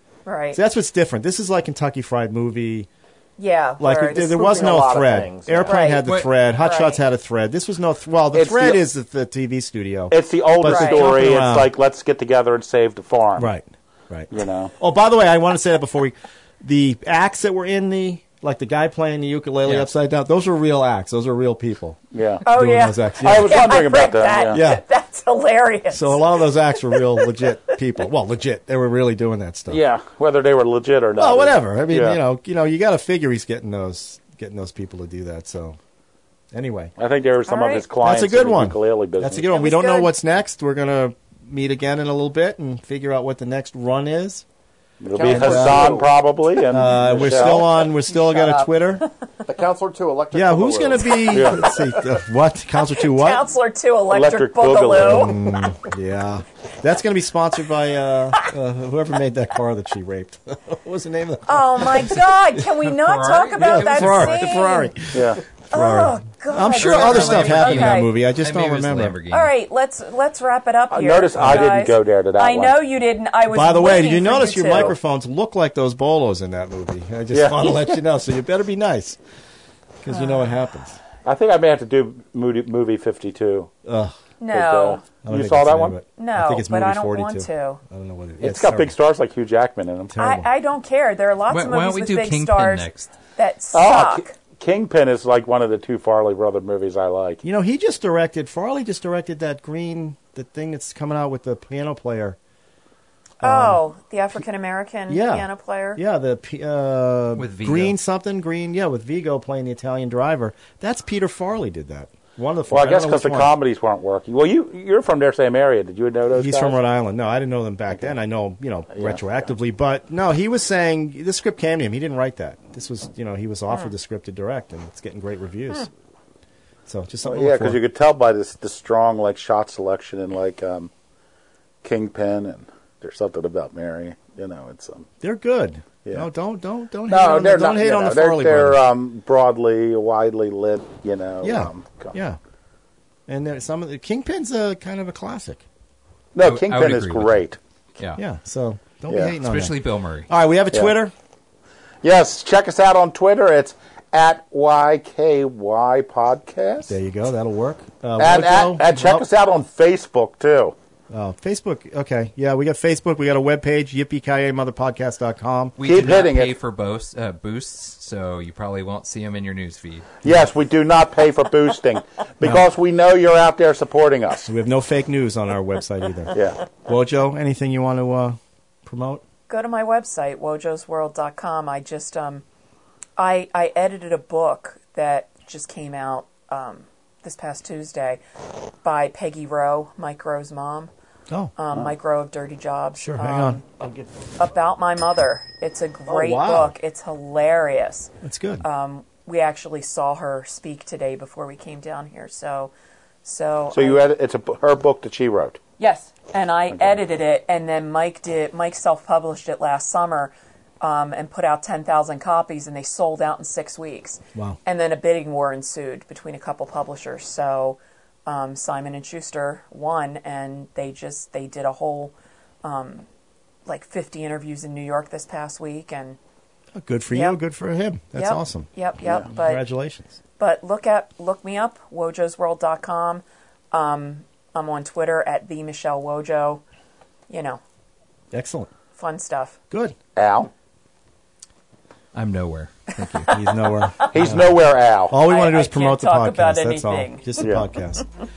Right. So that's what's different. This is like Kentucky Fried Movie. yeah. Like where there, it's there was spoofing a no lot of- thread. things, yeah. Airplane Right. had the Wait, thread. Hot right. Shots had a thread. This was no. Th- well, the It's thread the- is the, the TV studio. it's the older But they jump story. around. It's like let's get together and save the farm. right, right. You know. Oh, by the way, I want to say that before we, the acts that were in the like the guy playing the ukulele Yeah. upside down. Those were real acts. Those are real people. Yeah. Oh doing yeah. those acts. I was Yeah, wondering about read that. Yeah. Yeah. That's hilarious. So a lot of those acts were real legit people. Well, legit. They were really doing that stuff. Yeah, whether they were legit or not. Well, whatever. I mean, Yeah. you know, you know, you got to figure he's getting those getting those people to do that. So anyway, I think there were some All of right. his clients. That's a good in the one. Ukulele business. That's a good one. That We was don't know good. what's next. We're gonna meet again in a little bit and figure out what the next run is. It'll be Count us Hassan out. probably, and Uh, we're Michelle. still on. We're still got a up. Twitter. The counselor too. Electric. Yeah, who's Boogaloo. going to be? Let's see, uh, what counselor two? What? Counselor to Electric, Electric Boogaloo. Yeah, that's going to be sponsored by uh, uh, whoever made that car that she raped. what was the name of the Oh my God! Can we not Ferrari? talk about Yeah, that Ferrari? scene? The Ferrari. Yeah. Oh God! I'm sure It's other a stuff Lamborghini. happened in that Okay. movie. I just Maybe don't it was remember. Lamborghini. All right, let's let's wrap it up here. notice I didn't guys. go there to that I one. know you didn't. I was. By the way, did waiting you for notice you your two. microphones look like those bolos in that movie? I just Yeah. want to let you know, so you better be nice because you know what happens. I think I may have to do movie, movie 52. No, I don't You think saw it's that in, one? but No, I think it's but movie I don't 42. want to. I don't know what it is. it's got big stars like Hugh Jackman in them. terrible. I, I don't care. There are lots Why- of why don't movies we with do big Kingpin stars next? that Ah, suck. Ki- Kingpin is like one of the two Farley brother movies I like. You know, he just directed Farley. Just directed that green, the thing that's coming out with the piano player. oh, um, the African American Yeah, piano player. Yeah, the p- uh, With Vigo. green something green. Yeah, with Vigo playing the Italian driver. That's Peter Farley did that. One of the. Well, I, don't guess know because the which one. comedies weren't working. Well, you you're from their same area. Did you know those? He's guys? from Rhode Island. No, I didn't know them back then. I know, you know, retroactively. But no, he was saying this script came to him. He didn't write that. This was, you know, he was Hmm. offered the script to direct, and it's getting great reviews. So just something. to Yeah, look because for. you could tell by this the strong like shot selection and like um, Kingpin and there's something about Mary. You know, it's um. They're good. Yeah. No, don't don't don't hate No, on, they're don't not. hate you on know, the they're, Farley they're brothers. um broadly, widely lit. You know. yeah, Um, com- yeah. And there, some of the Kingpin's a kind of a classic. I No, would- I Kingpin would is agree with great. Yeah. Yeah. So don't be Yeah. hating on Especially that. Bill Murray. All right, we have a Yeah. Twitter. Yes, check us out on Twitter. It's at YKY Podcast. There you go. That'll work. Uh, and, Wojo. and, and check us out on Facebook too. Oh, Facebook. Okay. Yeah, we got Facebook. We got a webpage, yippee We Keep do not hitting pay it. for boasts, uh, boosts, so you probably won't see them in your news feed. Yes, we do not pay for boosting because we know you're out there supporting us. We have no fake news on our website either. Yeah. Wojo, anything you want to uh, promote? Go to my website wojosworld.com. I just um, I I edited a book that just came out um this past Tuesday by Peggy Rowe, Mike Rowe's mom. Oh, Uh, Um, Mike Rowe of Dirty Jobs. sure. Hang um, on. Oh, About my mother. It's a great wow. book. It's hilarious. That's good. um, we actually saw her speak today before we came down here. So, so, So you edit, it's a, b- her book that she wrote. yes, and I edited it, and then Mike did. Mike self-published it last summer, um, and put out ten thousand copies, and they sold out in six weeks. Wow. And then a bidding war ensued between a couple publishers. So, um, Simon and Schuster won, and they just they did a whole. Um, like 50 interviews in New York this past week, and Oh, good for yep. you. Good for him. That's yep, awesome. Yep, yep. But Congratulations. But look at look me up, wojosworld.com. Um, I'm on Twitter at the Michelle Wojo. You know, Excellent. fun stuff. Good. Al, I'm nowhere. Thank you. He's nowhere. he's nowhere. Al. All we want to I- do I is promote can't the talk podcast. about that's all. anything. Just the Yeah. podcast.